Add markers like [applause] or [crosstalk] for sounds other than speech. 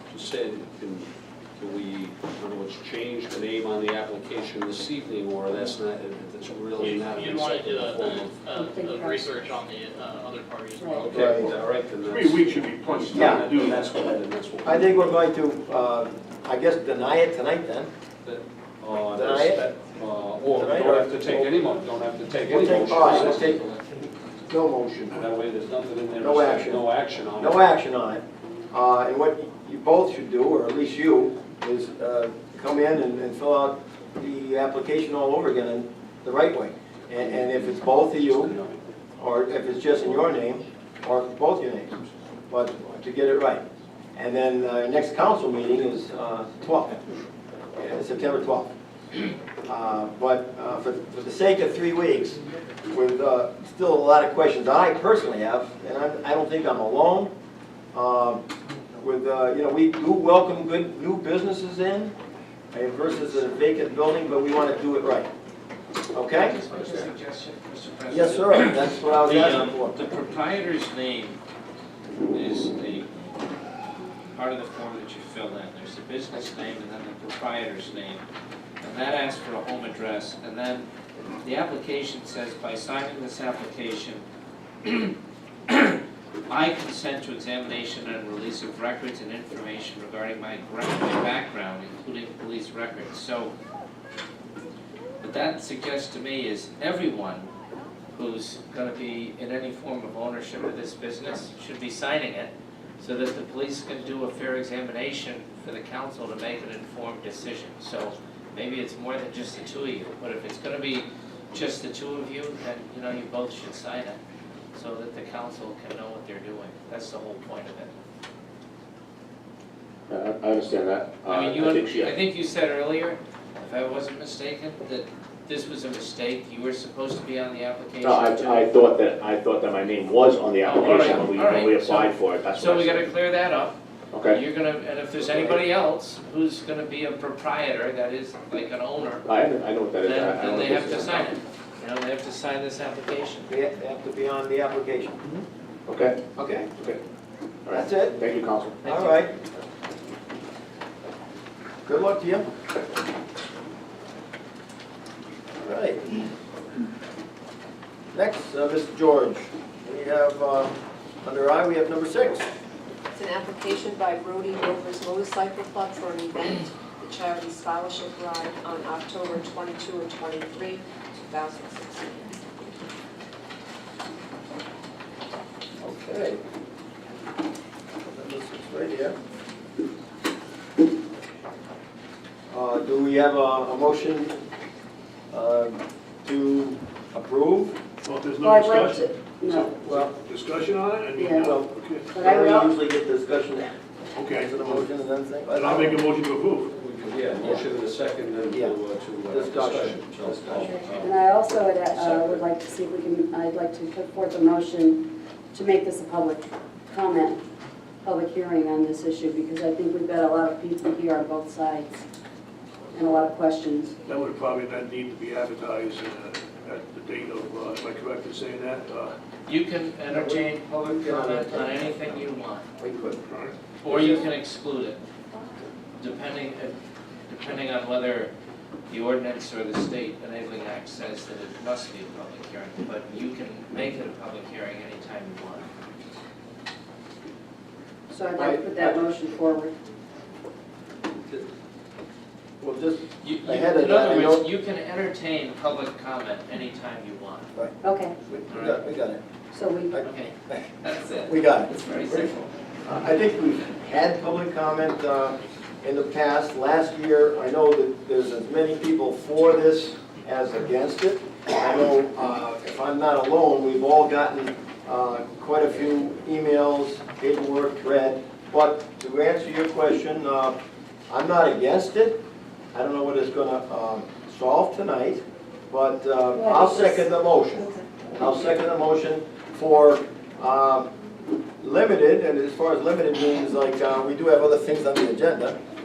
Just said, can, can we, in other words, change the name on the application this evening, or that's not, that's really You- not. an You'd want to do acceptable a- form a, a, a research on the uh, other party as well. of- Okay, all right, then that's. Three weeks should be plenty of Yeah, time to do then that's that. what, then that's what. I think we're going to, uh, I guess, deny it tonight then. Deny Uh, that's- it? that- Uh, or Deny it, don't or- have to take any mo, don't have to take We'll any take- motion. all right, we'll take- No That motion. way, there's nothing in there. No that says action. No action on it. No action on it. Uh, And what you both should do, or at least you, is uh, come in and and fill out the application all over again in the right way. And and if it's both of you, or if it's just in your name, or both your names, but to get it right. And then uh, next council meeting is uh, 12th, yeah, September 12th. Uh, But uh, for for the sake of three weeks, with uh, still a lot of questions I personally have, and I I don't think I'm alone, um, with, uh, you know, we do welcome good new businesses in eh, versus a vacant building, but we want to do it right. Okay? Just make a suggestion, Mr. President. Yes, sir, that's what I was The, asking um, for. the proprietor's name is the part of the form that you fill in. There's the business name and then the proprietor's name. And that asks for a home address. And then the application says, by signing this application, [clears throat] I consent to examination and release of records and information regarding my gra- my background, including police records. So what that suggests to me is everyone who's gonna be in any form of ownership of this business should be signing it so that the police can do a fair examination for the council to make an informed decision. So maybe it's more than just the two of you, but if it's gonna be just the two of you, then, you know, you both should sign it so that the council can know what they're doing. That's the whole point of it. I I understand that. Uh, I mean, you, I think, I yeah, think you said earlier, if I wasn't mistaken, that this was a mistake, you were supposed to be on the application too. no, I, I thought that, I thought that my name was on the Oh, all right, application when we, all right, when we so- applied for it, that's what So I we gotta said. clear that up. Okay, You're gonna, and if there's anybody else who's gonna be a proprietor, that is like an owner, I, I know what that then, is. I- I then don't they think have to it's- sign it. You know, they have to sign this application. They have they have to be on the application. Mm-hmm. Okay, Okay, all right. That's it. Thank you, Council. Thank all you. right. Good luck to you. All right. Next, uh, Mr. George, we have, uh, under I, we have number six. It's an application by Brody Rovers Motorcycle Club for an event, the charity scholarship ride on October 22 and 23, 2016. Okay. Number six right here. Uh, Do we have a a motion uh, to approve? Well, if Well, there's no I'd like to, discussion, no, Well, discussion on it, I mean, Yeah. Well- okay. but I We will, usually get discussion Okay, after the motion and then thing. then I'll make a motion to approve. We could, Yeah, motion in a second, then to, Yeah. uh, to uh, Discussion. discussion. So, and uh, I also would, uh, would like to see if we can, I'd like to put forth a motion to make this a public comment, public hearing on this issue, because I think we've got a lot of people here on both sides, and a lot of questions. That would probably not need to be advertised uh, at the date of, uh, am I correct in saying that? Uh, You can entertain public comment on anything you want, We could. or you can exclude it, depending, depending on whether the ordinance or the state enabling act says that it must be a public hearing, but you can make it a public hearing anytime you want. So I'd like to put that motion forward. Well, just, You, you- Ahead of in that, I other know- words, you can entertain public comment anytime you want. Okay, we we got, we got it. so we, Okay, that's it. We got it. It's very simple. Uh, I think we've had public comment uh, in the past. Last year, I know that there's as many people for this as against it. I know, uh, if I'm not alone, we've all gotten uh, quite a few emails, paperwork read. But to answer your question, uh, I'm not against it. I don't know what it's going to solve tonight, but uh, I'll second the motion. I'll second the motion for um, limited, and as far as limited means, like, uh, we do have other things on the agenda.